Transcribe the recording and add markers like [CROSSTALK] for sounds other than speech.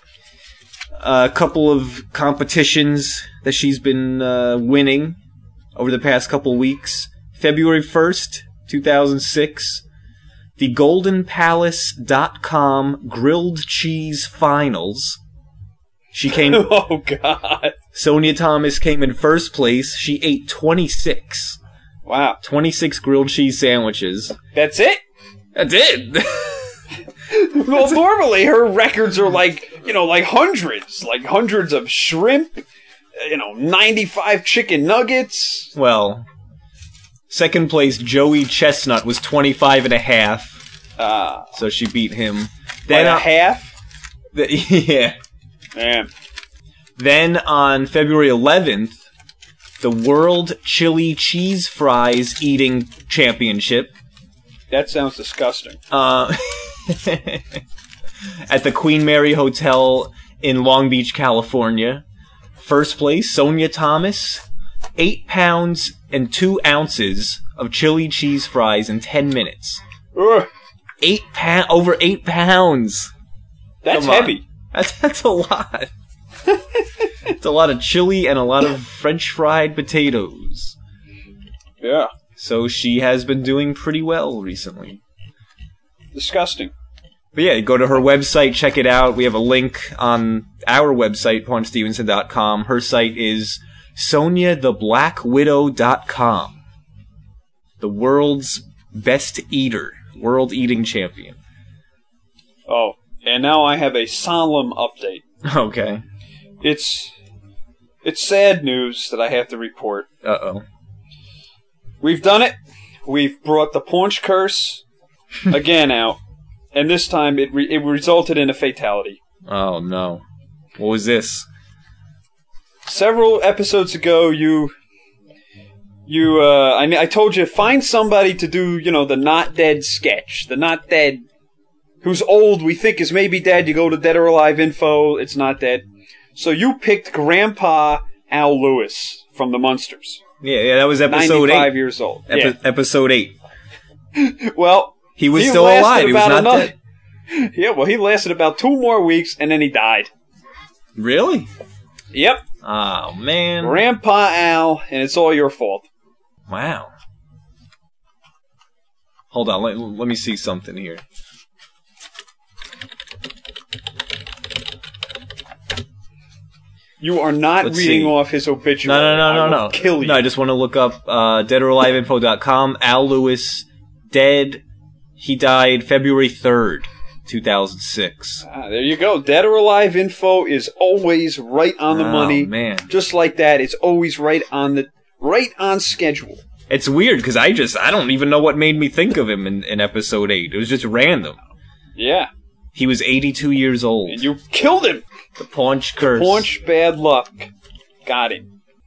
a couple of competitions that she's been uh, winning over the past couple weeks. February 1st, 2006, the goldenpalace.com grilled cheese finals. She [LAUGHS] came [LAUGHS] Oh god. Sonia Thomas came in first place. She ate 26 Wow. 26 grilled cheese sandwiches. That's [LAUGHS] it. That's [LAUGHS] it. Well, normally her records are like you know like hundreds, like hundreds of shrimp. uh, You know, ninety-five chicken nuggets. well, second place Joey Chestnut was 25 and a half, Uh, so she beat him. and Then a I- half. th- [LAUGHS] yeah. Man. Then on February 11th, the World Chili Cheese Fries Eating Championship That sounds disgusting. uh, [LAUGHS] at the Queen Mary Hotel in Long Beach, California. First place, Sonia Thomas, eight pounds and two ounces of chili cheese fries in ten minutes. Ugh, Eight pound, over eight pounds. that's Come on. heavy. [LAUGHS] That's that's a lot. it's a lot of chili and a lot of French fried potatoes. Yeah. So she has been doing pretty well recently. Disgusting. But yeah, go to her website, check it out. We have a link on our website, pawnstevenson.com. Her site is soniatheblackwidow.com. The world's best eater, world eating champion. [LAUGHS] Oh, and now I have a solemn update. Okay. It's it's sad news that I have to report. Uh oh. We've done it. We've brought the paunch curse again out, and this time it re- it resulted in a fatality. Oh no. What was this? Several episodes ago, you you uh, I mean, I told you find somebody to do you know the not dead sketch, the not dead who's old we think is maybe dead. You go to dead or alive info, it's not dead. So you picked Grandpa Al Lewis from the Munsters. Yeah, yeah, that was episode 95 eight. years old. Epi- Episode eight. yeah. Well, He was He still lasted alive. He was about not another- dead. [LAUGHS] yeah, well, he lasted about two more weeks and then he died. Really? Yep. Oh man. Grandpa Al, and it's all your fault. Wow. Hold on, let, let me see something here. You are not Let's reading see. off his obituary. No, no, I no, no, will no. Kill you. No, I just want to look up uh, deadoraliveinfo.com. Al Lewis, dead. He died February 3rd, 2006. Ah, there you go. Dead or alive info is always right on the Oh, money. man. Just like that, it's always right on the right on schedule. It's weird because I just, I don't even know what made me think of him in, in episode 8. It was just random. Yeah, He was 82 years old. and you killed him. the paunch curse. Paunch bad luck. Got him.